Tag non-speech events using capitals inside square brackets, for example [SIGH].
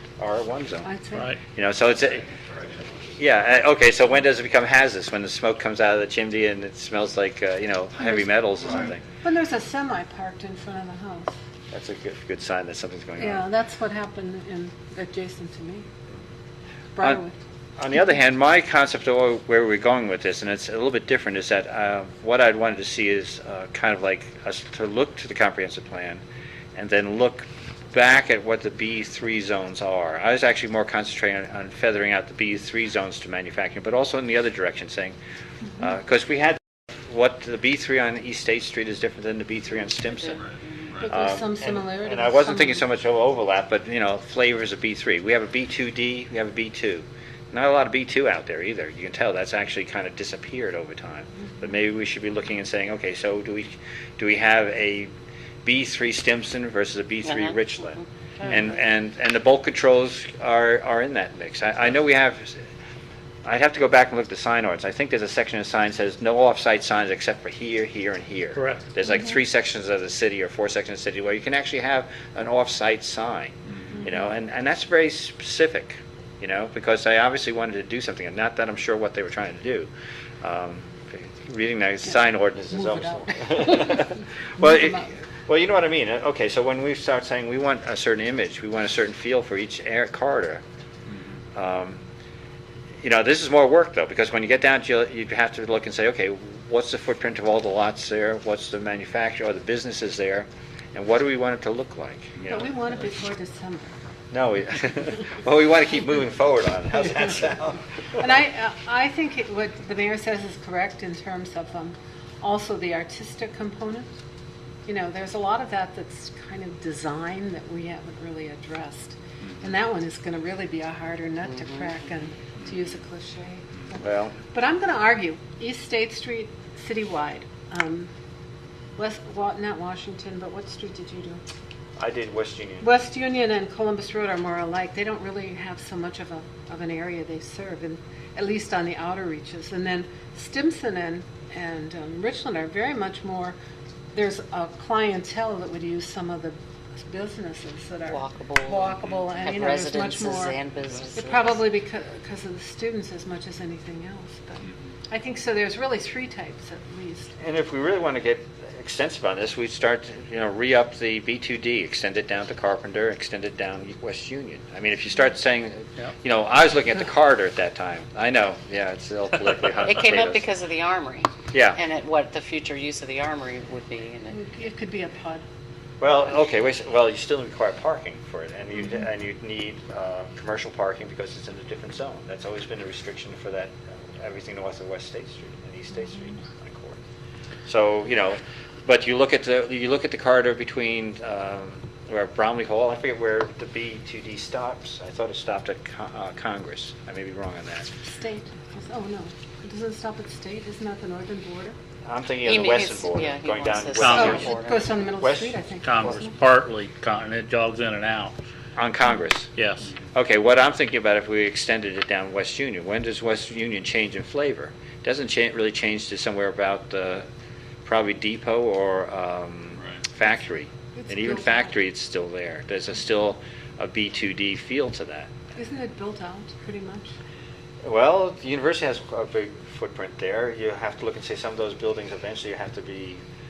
R1 zone. I'd say, Right. You know, so it's, a- yeah, uh, okay, so when does it become hazardous? When the smoke comes out of the chimney and it smells like, uh, you know, heavy metals or something? when there's a semi parked in front of the house. That's a good, good sign that something's going on. Yeah, that's what happened in, adjacent to me. Briarwood. On the other hand, my concept of where we're going with this, and it's a little bit different, is that uh, what I'd wanted to see is uh, kind of like us to look to the comprehensive plan and then look back at what the B3 zones are. I was actually more concentrating on, on feathering out the B3 zones to manufacturing, but also in the other direction, saying, because we had what the B3 on East State Street is different than the B3 on Stimson. But there's Um, some and- similarity. And I wasn't thinking so much of overlap, but, you know, flavors of B3. We have a B2D, we have a B2. Not a lot of B2 out there either. You can tell that's actually kind of disappeared over time. Mm-hmm. But maybe we should be looking and saying, okay, so do we, do we have a B3 Stimson versus a B3 Uh-huh. Richland? Mm-hmm. And, and, and the bulk controls are, are in that mix. I, I know we have, I'd have to go back and look at the sign ordinance. I think there's a section of sign says no off-site signs except for here, here, and here. Correct. There's Mm-hmm. like three sections of the city or four sections of the city where you can actually have an off-site sign, you know, Mm-hmm. and, and that's very specific, you know, because they obviously wanted to do something, and not that I'm sure what they were trying to do. Um, Reading that sign ordinance is Move it [LAUGHS] almost. [LAUGHS] up. Well, Move 'em it- up. well, you know what I mean. Uh, Okay, so when we start saying we want a certain image, we want a certain feel for each air corridor, Mm-hmm. um, you know, this is more work though, because when you get down to, you have to look and say, okay, what's the footprint of all the lots there? What's the manufacturer or the businesses there? And what do we want it to look like? You But we know? want it before December. No, we, [LAUGHS] well, we want to keep moving forward on it. How's that sound? And I, uh, I think it- what the mayor says is correct in terms of um, also the artistic component. You know, there's a lot of that that's kind of design that we haven't really addressed. And that one is going to really be a harder nut to crack and to use a cliche. Well, But I'm going to argue, East State Street citywide, um, West, Wa- not Washington, but what street did you do? I did West Union. West Union and Columbus Road are more alike. They don't really have so much of a, of an area they serve, and at least on the outer reaches. And then Stimson and, and um, Richland are very much more, there's a clientele that would use some of the businesses that are Walkable. walkable and, Have you know, there's much residences more. and businesses. It Probably because, because of the students as much as anything else, but I think, so there's really three types at least. And if we really want to get extensive on this, we start, you know, re-up the B2D, extend it down to Carpenter, extend it down West Union. I mean, if you start saying, Yeah. you know, I was looking at the corridor at that time. I know, yeah, it's still [LAUGHS] politically hot It came up potatoes. because of the armory. Yeah. And at what the future use of the armory would be, and it- It could be a pod. Well, okay, wait, a sec- well, you still require parking for it, and you, Mm-hmm. and you'd need uh, commercial parking because it's in a different zone. That's always been a restriction for that, uh, everything north of West State Street and East State Street Mm-hmm. on Court. So, you know, but you look at the, you look at the corridor between, um, where Bromley Hall, I forget where the B2D stops. I thought it stopped at Con- uh, Congress. I may be wrong on that. State, oh no, it doesn't stop at state, isn't that the northern border? I'm thinking of He the means- western border, yeah, he going wants down this Oh, Congress. western, it goes down the middle of the West street, I think. Congress, doesn't it? partly, con- it jogs in and out, on Congress. yes. Okay, what I'm thinking about if we extended it down West Union, when does West Union change in flavor? Doesn't cha- really change to somewhere about the, probably Depot or um, Right. Factory. It's And even built up. Factory, it's still there. There's a still a B2D feel to that. Isn't it built out, pretty much? Well, the university has a big footprint there. You have to look and say some of those buildings eventually have to be,